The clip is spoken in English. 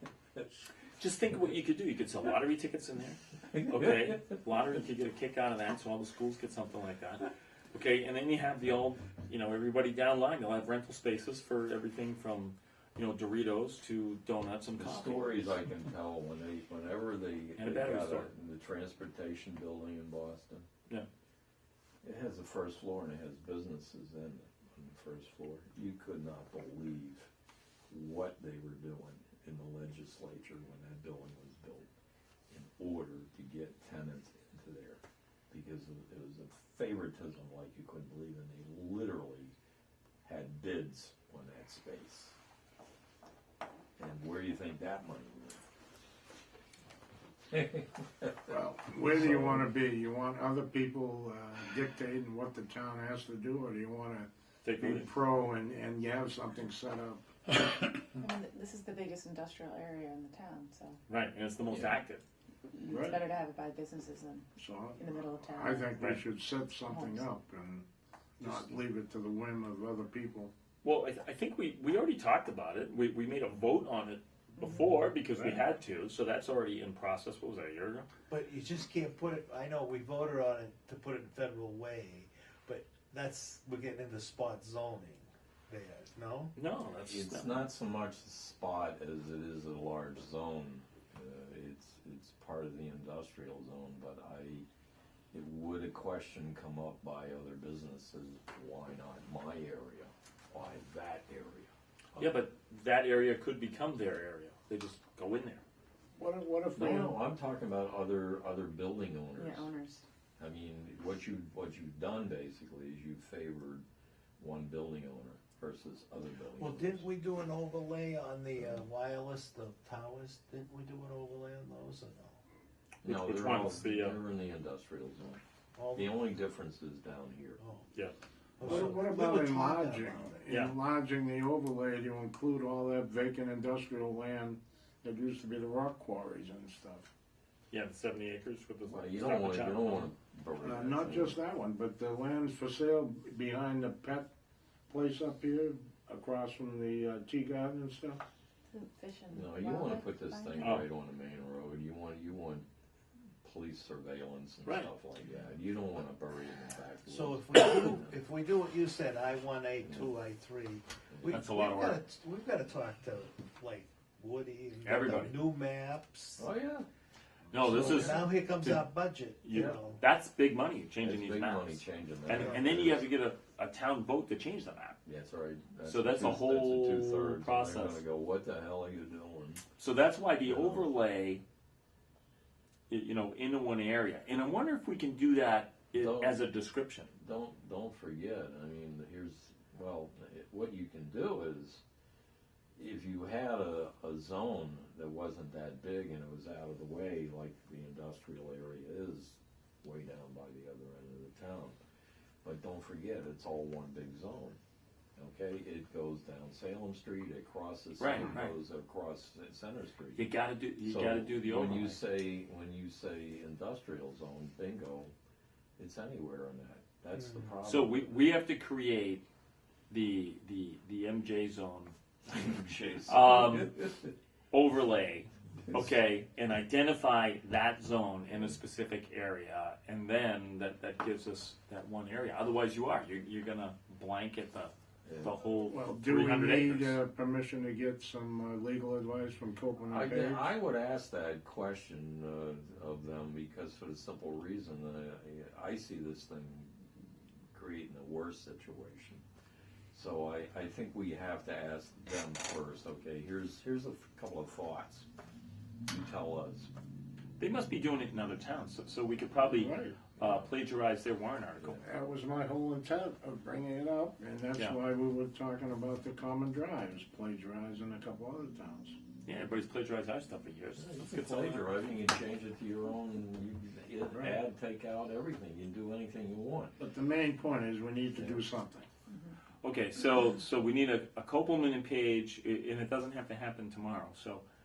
And just think of what you could do. You could sell lottery tickets in there. Okay, lottery could get a kick out of that, so all the schools get something like that. Okay, and then you have the old, you know, everybody down line. They'll have rental spaces for everything from, you know, Doritos to donuts and The coffee. stories I can tell when they, whenever they, And a they battery got store. in the transportation building in Boston. Yeah. It has the first floor and it has businesses in it on the first floor. You could not believe what they were doing in the legislature when that building was built in order to get tenants into there because of- it was a favoritism like you couldn't believe, and they literally had bids on that space. And where do you think that money went? Well, where do you wanna be? You want other people uh, dictating what the town has to do, or do you wanna Take the be lead. pro and, and you have something set up? I mean, this is the biggest industrial area in the town, so Right, and it's the most Yeah. active. Right. it's better to have it by businesses than So in the middle of town. I think we Right. should set something up and not leave it to the whim of other people. Well, I, th- I think we, we already talked about it. We, we made a vote on it before because we had to, so that's already in process. What was that, a year ago? But you just can't put it, I know we voted on it to put it in federal way, but that's, we're getting into spot zoning there, no? No, that's It's no. not so much a spot as it is a large zone. Uh, It's, it's part of the industrial zone, but I, it would a question come up by other businesses, why not my area? Why that area? Yeah, but that area could become their area. They just go in there. What if, what if No, we, no, I'm talking about other, other building Yeah, owners. I mean, what you, what you've done basically is you've favored one building owner versus other building Well, owners. didn't we do an overlay on the uh, wireless, the towers, didn't we do an overlay on those or no? No, Which they're all, ones? The, uh, they're in the industrial zone. All- The only difference is down here. oh. Yeah. what what We about were talking enlarging? about it. Yeah. Enlarging the overlay to include all that vacant industrial land that used to be the rock quarries and stuff. Yeah, the 70 acres with the. Well, you don't want to, you don't want to bury Uh, that. Not thing. just that one, but the land for sale behind the pet place up here, across from the uh, tea garden and stuff. Isn't Fish and No, you want to wildlife put this by thing now? Oh. right on the main road. You want, you want police surveillance and Right. stuff like that. You don't want to bury it in the back. So woods. if we do, if we do what you said, I one, I two, I three. we- That's a lot of we've work. gotta- We've gotta talk to like Woody. and get the Everybody. New maps. Oh, yeah. No, this So is. Now here comes to- our budget, you You, know. that's big money changing That's these big maps. money changing that. And, and then you have to get a, a town vote to change the map. That's right. So that's a two- whole that's a two-thirds, and They're process. gonna go, what the hell are you doing? So that's why the Yeah. overlay, y- you know, into one area. And I wonder if we can do that i- Don't. as a description. Don't, don't forget, I mean, here's, well, it- what you can do is, if you had a, a zone that wasn't that big and it was out of the way, like the industrial area is way down by the other end of the town. But don't forget, it's all one big zone, okay? It goes down Salem Street, it crosses, Right, and right. goes across Center Street. You gotta do. You So, gotta do the overlay. When you say, when you say industrial zone, bingo, it's anywhere in that, that's the problem. So we, we have to create the the the MJ zone Jeez. um, overlay, okay, and identify that zone in a specific area, and then that, that gives us that one area. Otherwise, you are you're, you're gonna blanket the the whole Well, do we 300 need acres. uh, permission to get some uh, legal advice from Copeland I, and Page? I would ask that question uh, of them because for the simple reason that I, I see this thing creating a worse situation. So I, I think we have to ask them first, okay, here's, here's a f- couple of thoughts. You tell us. They must be doing it in other towns, so, so we could probably Right. uh, plagiarize their warrant article. That was my whole intent of bringing it up, and that's Yeah. why we were talking about the common drives, plagiarizing a couple other towns. Yeah, everybody's plagiarized our stuff for years. You Let's can get some of that. plagiarize, you can change it to your own, you can Right. add, take out, everything, you can do anything you want. But the main point is we need to do something. Okay, so so we need a, a Copelman and Page, i- and it doesn't have to happen tomorrow. So